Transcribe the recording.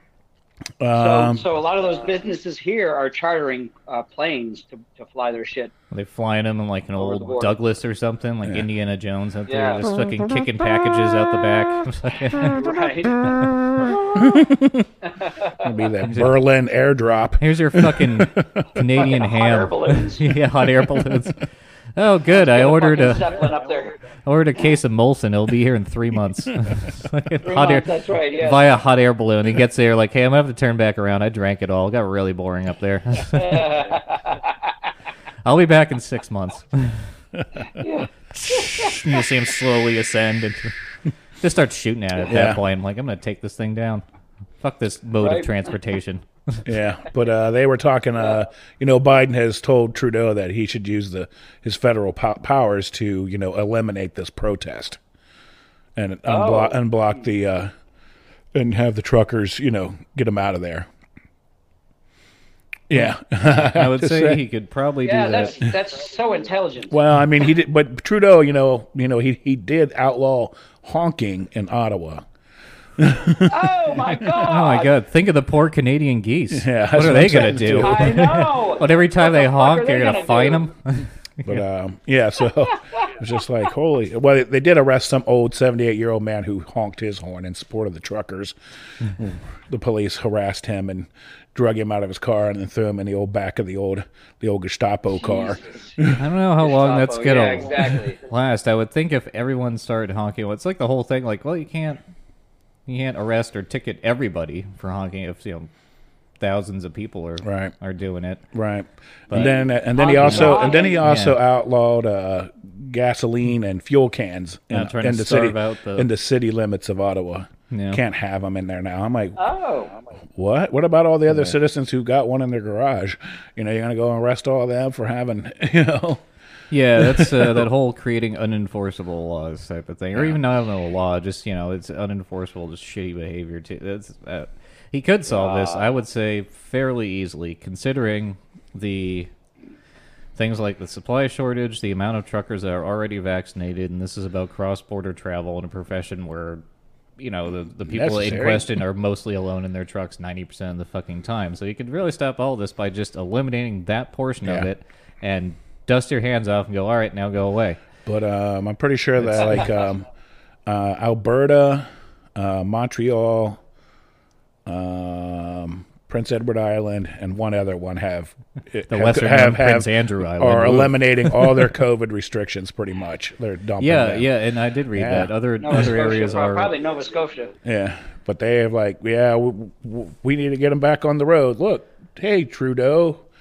So, Um, so a lot of those businesses here are chartering uh, planes to, to fly their shit. They're flying them in like an Over the old border. Douglas or something, like Indiana Jones out there, Oh, Yeah. just fucking kicking packages out the back. Right. it'll be that Berlin airdrop. Here's your fucking Canadian Hot ham. air balloons. yeah, hot air balloons. Oh, good. I ordered Fucking a Zeppelin up there. I ordered a case of Molson. It'll be here in three months. hot months, that's right, yes. Via hot air balloon. He gets there like, hey, I'm gonna have to turn back around. I drank it all. It got really boring up there. I'll be back in six months. And you see him slowly ascend and just start shooting at it at Yeah. that point. I'm like, I'm gonna take this thing down. Fuck this mode Right. of transportation. Yeah, but uh, they were talking uh, you know Biden has told Trudeau that he should use the his federal po- powers to, you know, eliminate this protest and unblock unblock the uh, and have the truckers, you know, get them out of there. Yeah. I would say say. he could probably Yeah, do that's that. that's so intelligent. Well, I mean, he did, but Trudeau, you know, you know, he he did outlaw honking in Ottawa. Oh my god! Oh my god! Think of the poor Canadian geese. Yeah, that's what are what they I'm gonna saying, do? too. I know. But every time they the fuck are honk, they you're gonna, gonna fine do? them. But um, yeah, so it was just like holy. Well, they did arrest some old seventy-eight-year-old man who honked his horn in support of the truckers. the police harassed him and drug him out of his car and then threw him in the old back of the old the old Gestapo car. I don't know how long that's Gestapo, gonna yeah, exactly. last. I would think if everyone started honking, well, it's like the whole thing. Like, well, you can't, you can't arrest or ticket everybody for honking if you know thousands of people are Right. are doing it. Right. and then and then he Honking also and then dogs. he also outlawed uh, gasoline and fuel cans in, Not trying to in the starve city out the- in the city limits of Ottawa. Yeah. Can't have them in there now. I'm like, Oh, what? What about all the other citizens who got one in their garage? You know, you're gonna go arrest all of them for having, you know, Yeah, that's uh, that whole creating unenforceable laws type of thing, or even not even a law, just you know, it's unenforceable, just shitty behavior too. That's uh, he could solve this, I would say, fairly easily, considering the things like the supply shortage, the amount of truckers that are already vaccinated, and this is about cross-border travel in a profession where. You know the, the people in Necessary. question are mostly alone in their trucks ninety percent of the fucking time. So you could really stop all this by just eliminating that portion of Yeah. it and dust your hands off and go, all right, now go away. But um, I'm pretty sure that like um, uh, Alberta, uh, Montreal, um, Prince Edward Island, and one other one have the have, lesser known Prince Andrew Island. are Ooh. eliminating all their COVID restrictions. Pretty much, they're dumping. Yeah, them. yeah, and I did read Yeah. that. Other Nova other Scotia, areas prob- are probably Nova Scotia. yeah. But they have like, yeah, we, we need to get them back on the road. Look, hey Trudeau,